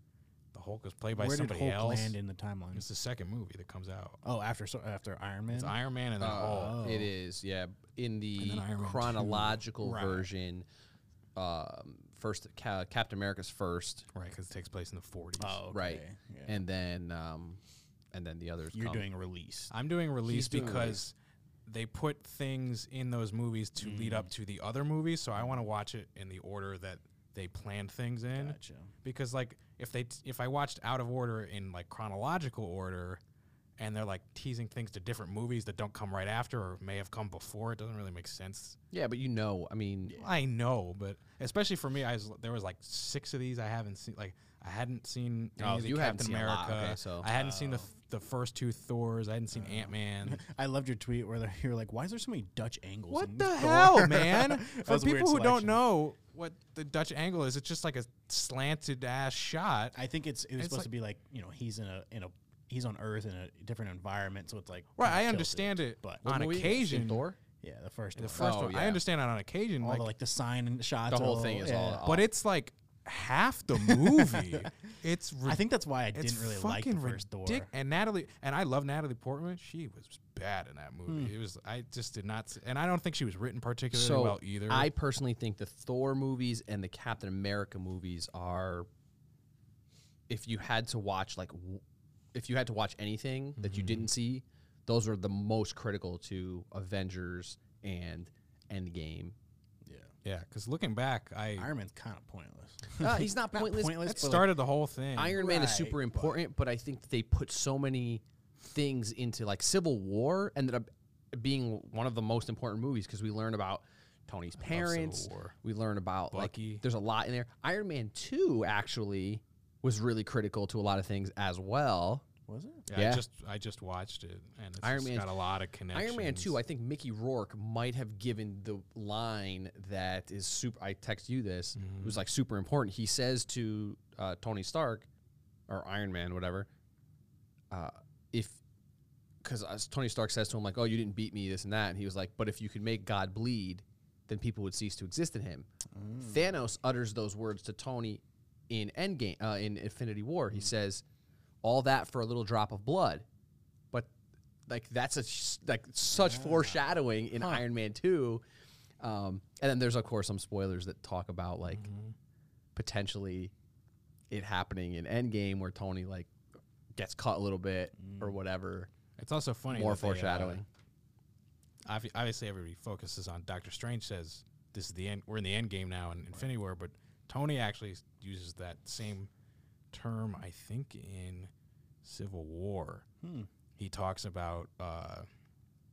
the Hulk was played by Where did somebody Hulk else. land in the timeline? It's the second movie that comes out. Oh, after so, after Iron Man. It's Iron Man and then Hulk. Uh, It is, yeah. In the then Iron Man 2. chronological Right. version, um, first Ca- Captain America's first, Right, because it takes place in the 40s. oh, right, okay, yeah. and then um, and then the others. You're come. doing a release. I'm doing release doing because they put things in those movies to lead Mm. up to the other movies. So I want to watch it in the order that they planned things in. Gotcha. Because like if they t- if I watched out of order in like chronological order, and they're like teasing things to different movies that don't come right after or may have come before, it doesn't really make sense. yeah, but you know, I mean, I know, but especially for me, I was, there was like six of these I haven't seen. Like I hadn't seen any Oh, of the you haven't Captain seen a America. lot, okay, so- oh. I hadn't seen the th- the first two Thors. I hadn't seen Ant Man. I loved your tweet where you're like, "Why is there so many Dutch angles?" in What the Thor?" hell, man? That for was a weird people who don't selection. know what the Dutch angle is, it's just like a slanted ass shot. I think it's it was It's supposed like- to be like you know he's in a in a he's on Earth in a different environment, so it's like Right, kinda I tilted. understand it but on movie? occasion. In Thor, yeah, the first The one. first Oh, one, yeah. I understand it on occasion. all like, the like the sign and shots, the whole all- thing is yeah. all. all- but it's like half the movie. it's I think that's why I didn't really like the fucking first Thor. ridic- And Natalie, and I love Natalie Portman. She was bad in that Hmm. movie. It was I just did not, s- and I don't think she was written particularly so well either. I personally think the Thor movies and the Captain America movies are. If you had to watch like, w- if you had to watch anything that you didn't see, those are the most critical to Avengers and Endgame. Yeah, yeah, because looking back, I Iron Man's kind of pointless. Uh, he's not pointless. pointless, That's but, like, started the whole thing. Iron Man is Right, super but- important, but, I think that they put so many things into like Civil War ended up being one of the most important movies because we learn about Tony's parents. War. We learn about Bucky. like there's a lot in there. Iron Man two actually was really critical to a lot of things as well. Was it? Yeah, I Yeah. just I just watched it, and it's Iron just Man- got a lot of connections. Iron Man two, I think Mickey Rourke might have given the line that is super. I text you this. It Mm-hmm. was like super important. He says to uh, Tony Stark or Iron Man, whatever, uh, if because Tony Stark says to him like, "Oh, you didn't beat me, this and that," and he was like, "But if you could make God bleed, then people would cease to exist in him." Hmm. Thanos utters those words to Tony in Endgame, uh, in Infinity War. Hmm. He says, "All that for a little drop of blood," but like that's a s- like such foreshadowing in Iron Man Two. Um, and then there's of course some spoilers that talk about like Mm-hmm. potentially it happening in Endgame where Tony like gets caught a little bit Mm. or whatever. It's also funny. More that they, uh, foreshadowing. obvi- obviously, everybody focuses on Doctor Strange. Says this is the end. We're in the end game now in Infinity War, but Tony actually s- uses that same term. I think in Civil War, Mm-hmm. he talks about uh,